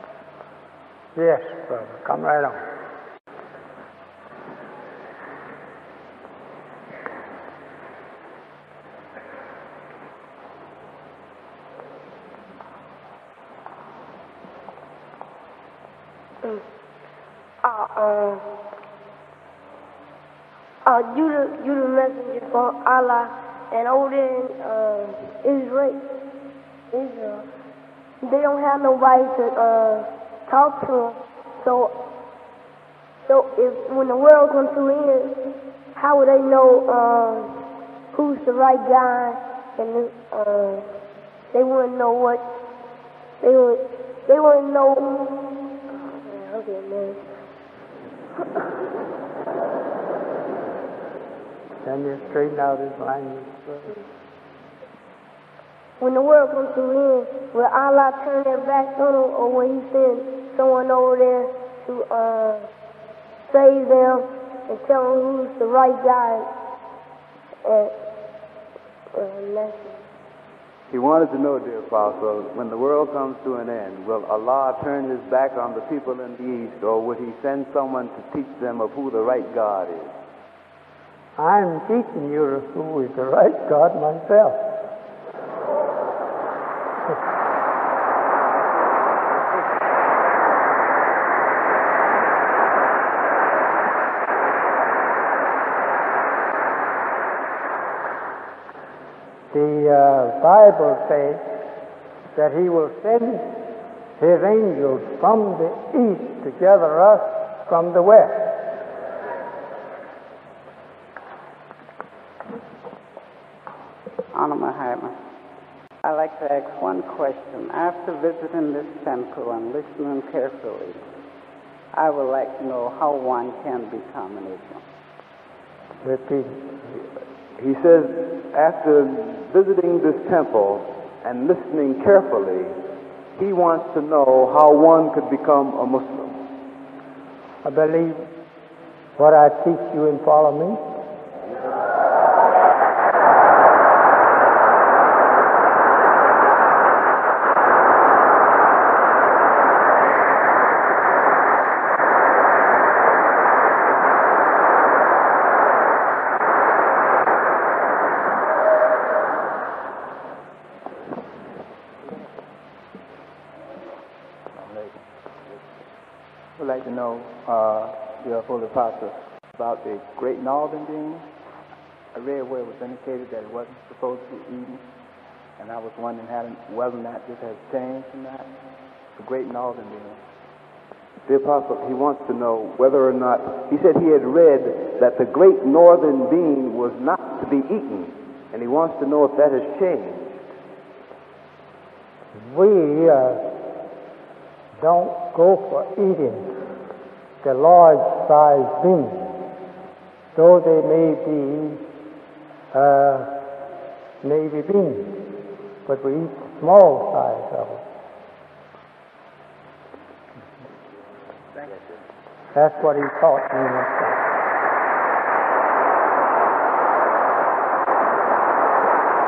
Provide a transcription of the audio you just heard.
Yes, brother. Come right on. Uh, uh, uh, you the you the messenger from Allah, and over uh, Israel, Israel, they don't have nobody to uh, talk to them. So, so if when the world comes to an end, how would they know uh, who's the right guy? And uh, they wouldn't know what they would. They wouldn't know. Okay, man. Can you straighten out his language. When the world comes to an end, will Allah turn their backs on them, or will He send someone over there to uh, save them and tell them who's the right guy? And, uh. He wanted to know, dear Apostle, when the world comes to an end, will Allah turn his back on the people in the East, or would he send someone to teach them of who the right God is? I'm teaching you who is the right God myself. The uh, Bible says that He will send His angels from the east to gather us from the west. Mahatma. I'd like to ask one question. After visiting this temple and listening carefully, I would like to know how one can become an Islam. Repeat. He says, after visiting this temple and listening carefully, he wants to know how one could become a Muslim. I believe what I teach you and follow me. would like to know, uh, your Holy Apostle, about the Great Northern Bean. I read where it was indicated that it wasn't supposed to be eaten, and I was wondering how, whether or not this has changed or not. The Great Northern Bean. The apostle, he wants to know whether or not, he said he had read that the great northern bean was not to be eaten, and he wants to know if that has changed. We uh, don't go for eating the large size beans, though they may be uh, navy beans, but we eat small size of them. That's what he taught me.